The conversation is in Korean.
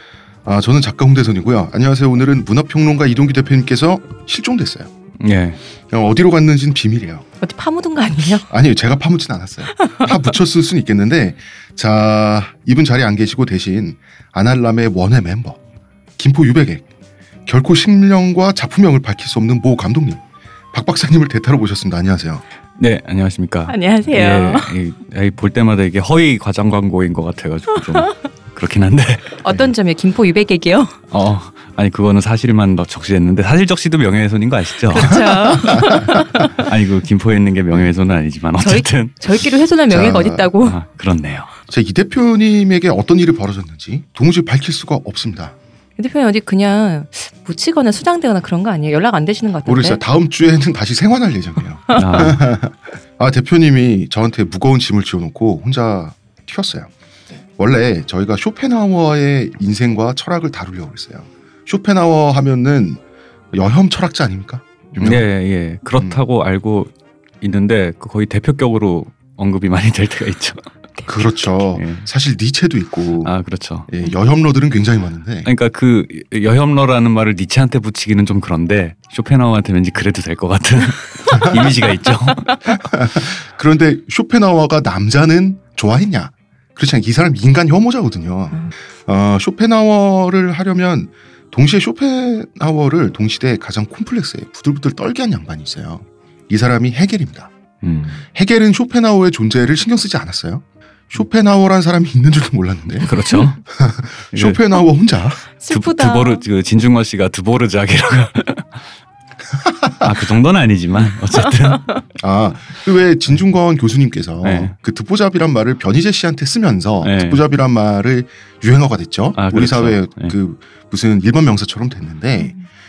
아, 저는 작가 홍대선이고요. 안녕하세요. 오늘은 문화평론가 이동기 대표님께서 실종됐어요. 예. 그냥 어디로 갔는지는 비밀이에요. 어디 파묻은 거 아니에요? 아니요, 제가 파묻진 않았어요. 다 붙였을 수는 있겠는데, 자, 이분 자리에 안 계시고 대신 아날람의 원외 멤버, 김포 유백액, 결코 실명과 작품명을 밝힐 수 없는 모 감독님, 박 박사님을 대타로 모셨습니다. 안녕하세요. 네, 안녕하십니까. 안녕하세요. 예, 이- 이, 볼 때마다 이게 허위 과장 광고인 것 같아가지고 좀 그렇긴 한데. 어떤 점이요? 김포 유백객이요? 어, 아니 그거는 사실만 더 적시했는데 사실 적시도 명예훼손인 거 아시죠? 그렇죠. 아니 그 김포에 있는 게 명예훼손은 아니지만 어쨌든 저희끼리 훼손할 명예가 자, 어딨다고? 아, 그렇네요. 제 이 대표님에게 어떤 일이 벌어졌는지 도무지 밝힐 수가 없습니다. 이 대표님 어디 그냥 묻히거나 수장되거나 그런 거 아니에요? 연락 안 되시는 것 같은데. 모르겠어요. 다음 주에는 다시 생활할 예정이에요. 아, 아 대표님이 저한테 무거운 짐을 지어놓고 혼자 튀었어요. 원래 저희가 쇼펜하워의 인생과 철학을 다루려고 했어요. 쇼펜하워 하면은 여혐 철학자 아닙니까? 예, 유명한. 예. 그렇다고 알고 있는데 그 거의 대표격으로 언급이 많이 될 때가 있죠. 그렇죠. 예. 사실 니체도 있고 아, 그렇죠. 예, 여혐러들은 굉장히 많은데 그러니까 그 여혐러라는 말을 니체한테 붙이기는 좀 그런데 쇼펜하우한테 왠지 그래도 될 것 같은 이미지가 있죠. 그런데 쇼펜하워가 남자는 좋아했냐? 그렇지 않게 이 사람 인간 혐오자거든요. 음. 어, 쇼펜하워를 하려면 동시에 쇼펜하워를 동시대 가장 콤플렉스에 부들부들 떨게 한 양반이 있어요. 이 사람이 헤겔입니다. 음. 헤겔은 쇼펜하우의 존재를 신경 쓰지 않았어요. 쇼펜하우라는 사람이 있는 줄도 몰랐는데 그렇죠. 그 쇼펜하우 혼자 두, 슬프다. 두보르 그 진중권 씨가 두보르 작이라고. 아그 정도는 아니지만 어쨌든 아왜 진중권 교수님께서 음. 네. 그 듣보잡이란 말을 변희재 씨한테 쓰면서 네. 듣보잡이란 말을 유행어가 됐죠. 아, 우리 그렇죠. 사회 네. 그 무슨 일반 명사처럼 됐는데 음.